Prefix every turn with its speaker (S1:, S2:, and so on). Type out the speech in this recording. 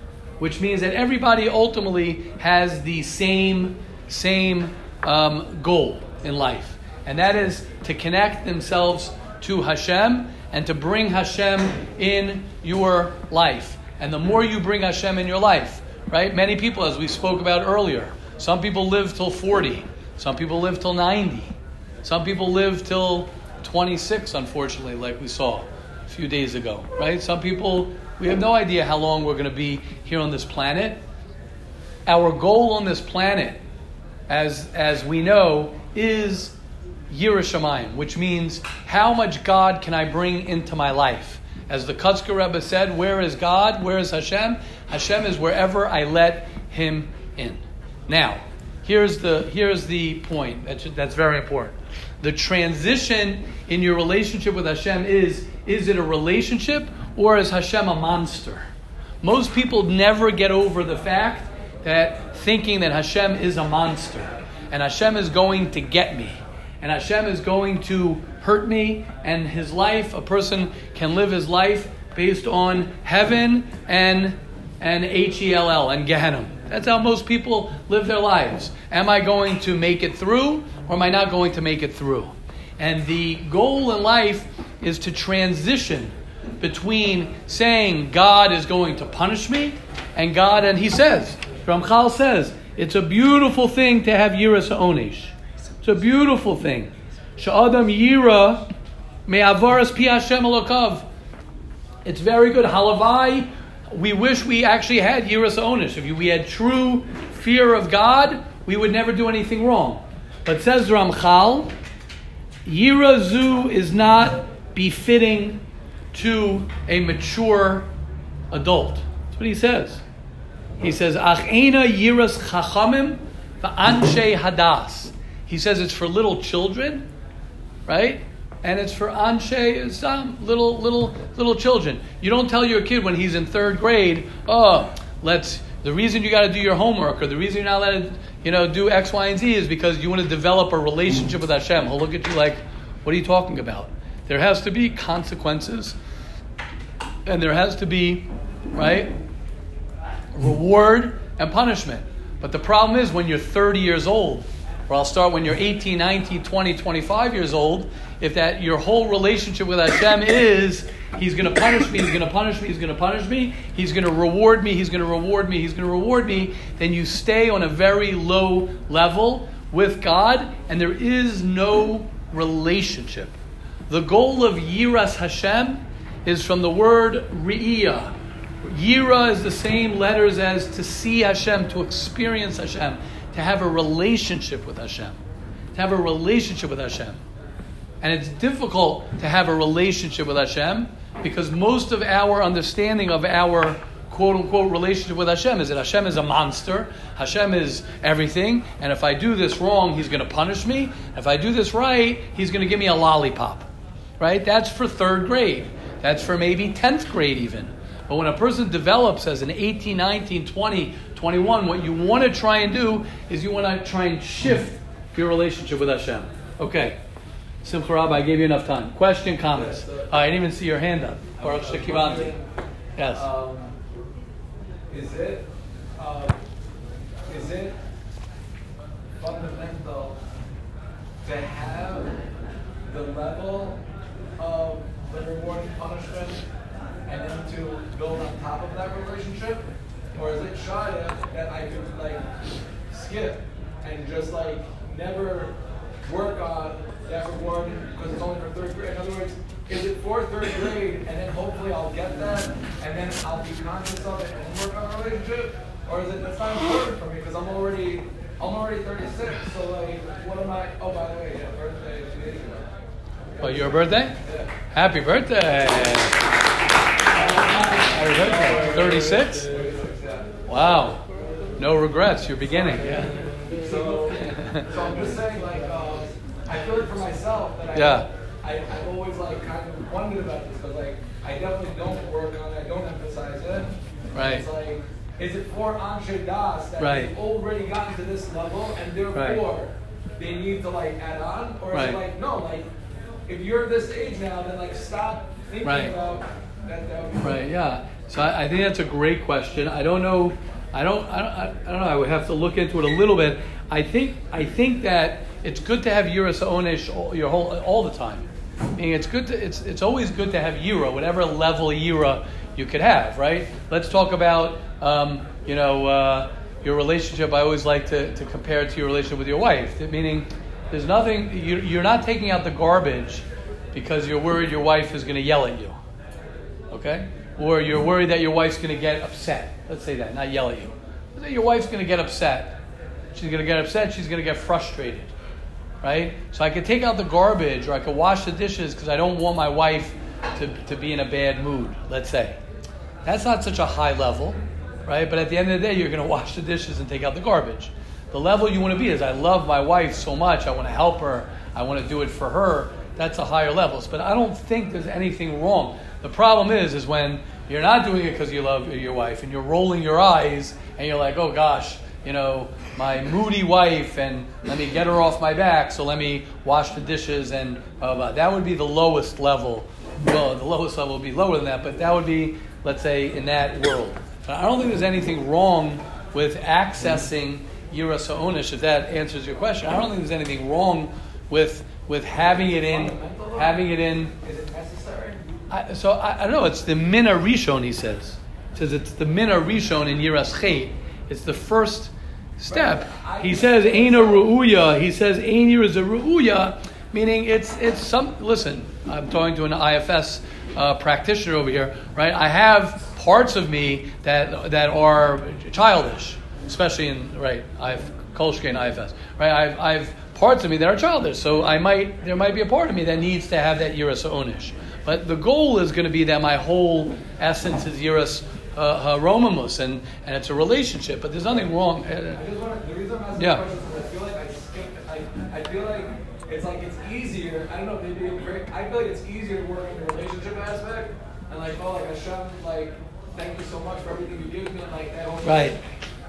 S1: which means that everybody ultimately has the same same um, goal in life, and that is to connect themselves to Hashem and to bring Hashem in your life. And the more you bring Hashem in your life, right? Many people, as we spoke about earlier, some people live till 40, some people live till 90, some people live till 26, unfortunately, like we saw a few days ago, right? Some people, we have no idea how long we're going to be here on this planet. Our goal on this planet, as, as we know, is Yiras Shamayim, which means how much God can I bring into my life? As the Kotzker Rebbe said, where is God? Where is Hashem? Hashem is wherever I let Him in. Now, here's the, here's the point that's, that's very important. The transition in your relationship with Hashem is is it a relationship or is Hashem a monster? Most people never get over the fact that thinking that Hashem is a monster and Hashem is going to get me and Hashem is going to hurt me and his life, a person can live his life based on heaven and and H E L L and Gehenna. That's how most people live their lives. Am I going to make it through or am I not going to make it through? And the goal in life is to transition between saying God is going to punish me and God, and he says, Ramchal says, it's a beautiful thing to have Yiras Onish. It's a beautiful thing. Sha'adam Yira me'avaras pi Hashem elokav. It's very good. Halavai, we wish we actually had Yiras Onish. If we had true fear of God, we would never do anything wrong. But says Ramchal, Yirazu is not befitting to a mature adult. That's what he says. He says, Achena yiras chachamim va'anshe hadas. He says it's for little children, right? And it's for anshe, some little, little, little children. You don't tell your kid when he's in third grade, oh, let's, the reason you got to do your homework or the reason you're not allowed to, you know, do X, Y, and Z is because you want to develop a relationship with Hashem. He'll look at you like, what are you talking about? There has to be consequences, and there has to be, right, reward and punishment. But the problem is when you're 30 years old, or I'll start when you're 18, 19, 20, 25 years old, if that your whole relationship with Hashem is He's going to punish me, He's going to punish me, He's going to punish me, He's going to reward me, He's going to reward me, He's going to reward me, then you stay on a very low level with God, and there is no relationship. The goal of Yiras Hashem is from the word Ri'iyah. Yira is the same letters as to see Hashem, to experience Hashem, to have a relationship with Hashem. To have a relationship with Hashem. And it's difficult to have a relationship with Hashem because most of our understanding of our quote unquote relationship with Hashem is that Hashem is a monster, Hashem is everything, and if I do this wrong, He's going to punish me. If I do this right, He's going to give me a lollipop. Right? That's for third grade. That's for maybe 10th grade even. But when a person develops as an 18, 19, 20, 21, what you want to try and do is you want to try and shift your relationship with Hashem. Okay. Simcha Rabbi, I gave you enough time. Question, comments? Oh, I didn't even see your hand up. Baruch Shekivanti. Yes.
S2: Um, is it, um, is it fundamental to have the level of the reward and punishment and then to build on top of that relationship? Or is it shaya that I could like skip and just like never work on that reward because it's only for third grade? In other words, is it for third grade and then hopefully I'll get that and then I'll be conscious of it and work on a relationship? Or is it that's not important for me because I'm already I'm already 36, so like what am I oh by the way, yeah, birthday two days ago.
S1: Oh, your birthday?
S2: Yeah.
S1: Happy birthday. Happy birthday. 36?
S2: 36.
S1: Wow. No regrets. You're beginning. Yeah.
S2: So, so I'm just saying, like, um, I feel it for myself that I,
S1: Yeah.
S2: I, I've always like kind of wondered about this because like I definitely don't work on it, I don't emphasize it.
S1: Right.
S2: It's like, is it for Anshe Das that
S1: Right.
S2: they've already gotten to this level and therefore they need to like add on, or is
S1: Right.
S2: it like no, like if you're this age now, then like stop thinking
S1: Right.
S2: about
S1: Right. Yeah. So I, I think that's a great question. I don't know. I don't. I don't. I don't know. I would have to look into it a little bit. I think. I think that it's good to have Yiras Onesh all, your whole all the time. I mean, it's good to. It's it's always good to have Yira, whatever level Yira you could have. Right. Let's talk about. Um, you know. Uh, your relationship, I always like to, to compare it to your relationship with your wife. Meaning, there's nothing, you, you're not taking out the garbage because you're worried your wife is going to yell at you okay? Or you're worried that your wife's going to get upset. Let's say that, not yell at you. Your wife's going to get upset. She's going to get upset. She's going to get frustrated, right? So I could take out the garbage, or I could wash the dishes because I don't want my wife to, to be in a bad mood. Let's say that's not such a high level, right? But at the end of the day, you're going to wash the dishes and take out the garbage. The level you want to be is I love my wife so much. I want to help her. I want to do it for her. That's a higher level. But I don't think there's anything wrong. The problem is, is when you're not doing it because you love your wife and you're rolling your eyes and you're like, oh gosh, you know, my moody wife and let me get her off my back. So let me wash the dishes and blah. that would be the lowest level. Well, the lowest level would be lower than that, but that would be, let's say, in that world. I don't think there's anything wrong with accessing Yira Sa'onish, if that answers your question. I don't think there's anything wrong with with having it in having it in? I, so I, I don't know. It's the mina rishon. He says. He says it's the mina rishon in yiras chet. It's the first step. He says ain a ruuya. He says ain is a ruuya, meaning it's it's some. Listen, I'm talking to an IFS uh, practitioner over here, right? I have parts of me that that are childish, especially in right. I've Kolshke and IFS, right? I've I've parts of me that are childish, so I might there might be a part of me that needs to have that yiras onish. But the goal is going to be that my whole essence is yiras uh, haromamus, and and it's a relationship. But there's nothing wrong.
S2: I just want the reason I'm asking
S1: Yeah.
S2: the question is I feel like I skipped. I, I feel like it's like it's easier. I don't know. Maybe I feel like it's easier to work in the relationship aspect and like oh like Hashem like thank you so much for everything you give me and like that whole
S1: Right.
S2: It's